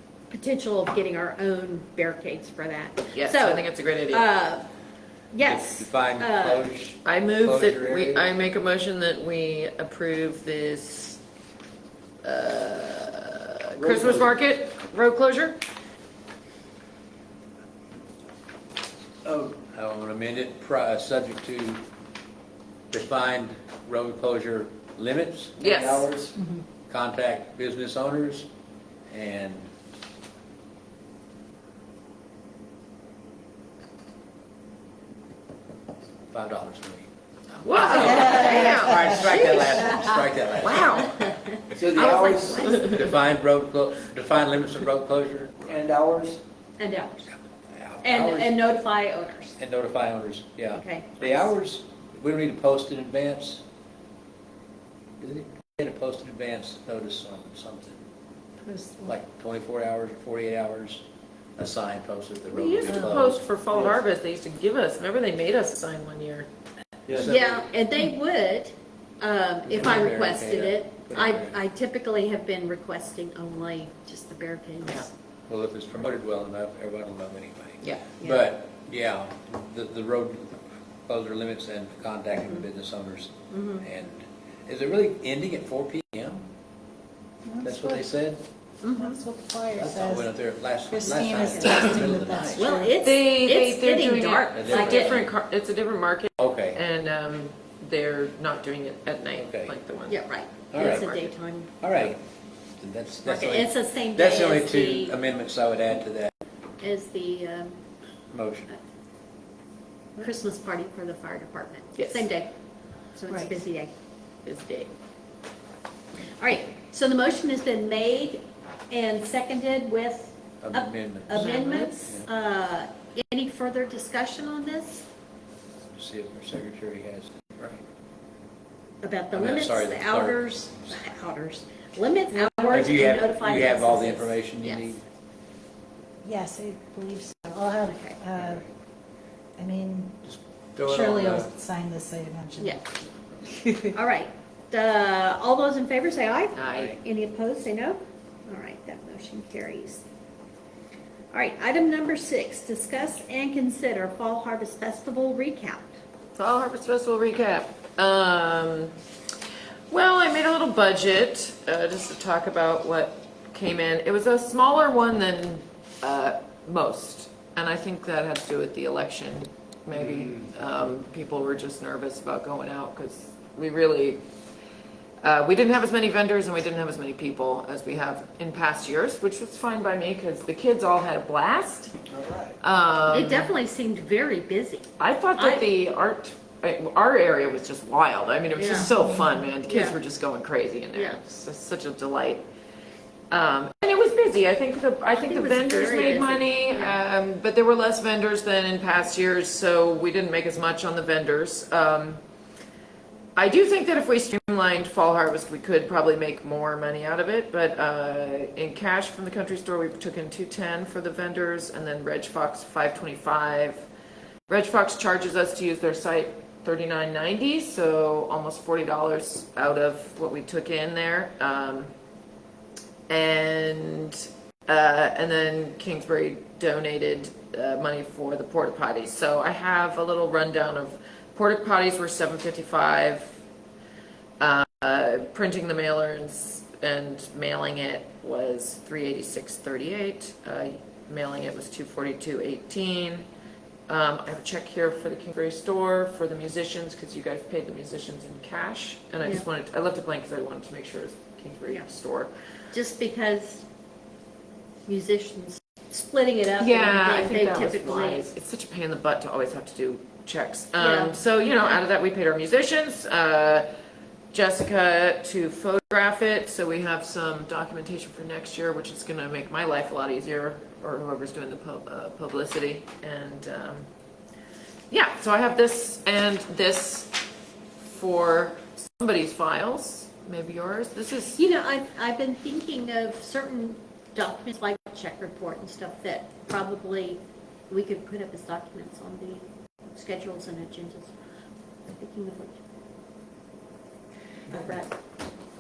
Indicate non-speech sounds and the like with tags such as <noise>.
potential of getting our own barricades for that. Yes, So, I think it's a great idea. uh, Yes. Define uh, closure. I move that Closure we, area. I make a motion that we approve this, uh, Road Christmas closure. market, road closure? Oh. I want to amend it, pri- uh, subject to defined road closure limits. Yes. Hours, contact business owners, and five dollars a week. Whoa, All wow, right, strike that last, one, strike that last. <laughs> wow. So the I hours was like, what? one. Defined road, clo- defined limits of road closure. and hours, And ours. Hours. And, and notify owners. And notify owners, yeah. Okay. The hours, we don't need to post in advance. Do they Get a post in advance notice on something, like twenty-four hours or forty-eight hours, a sign posted at the road. We used to will be post closed. for fall harvest, they used to give us, remember they made us sign one year? Yeah. Yeah, and they would, um, if I Put a requested barricade it. up. Put a I, barricade. I typically have been requesting only just the Yeah. barricades. Well, if it's promoted well enough, everybody will know anyway. Yeah. Yeah. But, yeah, the, the road closure limits and contacting the Mm-hmm. business owners. And is it really ending at four P M? That's what they said? Mm-hmm. That's what the flyer I thought I went says. up there last, last night. Christina's in the middle texting of that the that's night. true. Well, it's, They, they, it's they're getting doing dark. it, A it's different- a different, car- it's a different market, Okay, and, um, they're not doing it at night, Okay. like the one. Yeah, right. All It's a right. daytime. all right. And That's, that's the It's only, the same day that's the only as two the, amendments I would add to that as the, um, motion. Christmas party for the fire department. Yes. Same day. So it's a Right. busy day. It's day. All right, so the motion has been made and seconded with up- Amendments. amendments. Uh, Any further discussion on this? See if our secretary has, right. About the I'm limits, sorry, the the clerk. outers, outers, limits, hours, Do you and have, notify. you have all the businesses. information you Yes. need? Yes, I believe so. I'll have, Okay. uh, I mean, Just throw it on surely the- I'll sign this, I imagine. Yeah. <laughs> All right, Uh, all those in favor say aye. Aye. Any opposed, say no. All right, that motion carries. All right, item number six, discuss and consider Fall Harvest Festival recount. Fall Harvest Festival recap. Um, well, I made a little budget uh, just to talk about what came in. It was a smaller one than uh, most, and I think that had to do with the election. Maybe um, people were just nervous about going out because we really uh, we didn't have as many vendors and we didn't have as many people as we have in past years, which was fine by me because the kids all had a blast. Um, It definitely seemed very busy. I thought I- that the art, I- our area was just wild. I mean, it was just Yeah. so fun, man. The kids Yeah. were just going crazy in there. Yeah. It was just such a delight. Um, and it was busy. I think the I think it the was vendors very busy. made money, Yeah. um, but there were less vendors than in past years, so we didn't make as much on the vendors. Um, I do think that if we streamlined Fall Harvest, we could probably make more money out of it, but uh, in cash from the country store, we took in 210 for the vendors, and then Reg Fox 525. Reg Fox charges us to use their site 39.90, so almost $40 out of what we took in there. Um, and uh, and then Kingsbury donated uh, money for the porta potties. So I have a little rundown of porta potties were seven fifty five. Uh, printing the mailers and mailing it was three eighty six thirty eight. Uh, mailing it was two forty two eighteen. Um, I have a check here for the Kingsbury store for the musicians because you guys paid the musicians in cash, and I just Yeah. wanted I left it blank because I wanted to make sure it's Kingsbury Yeah. store. just because musicians splitting it up. Yeah, I and they- think they that was typically- wise. It's such a pain in the butt to always have to do checks. Yeah. Um, so, you know, out of that, we paid our musicians, uh, Jessica to photograph it, so we have some documentation for next year, which is gonna make my life a lot easier, or whoever's doing the pub, uh, publicity, and, um, yeah, so I have this and this for somebody's files, maybe yours, this is You know, I've, I've been thinking of certain documents like check report and stuff that probably we could put up as documents on the schedules and agendas. Speaking of which. All right.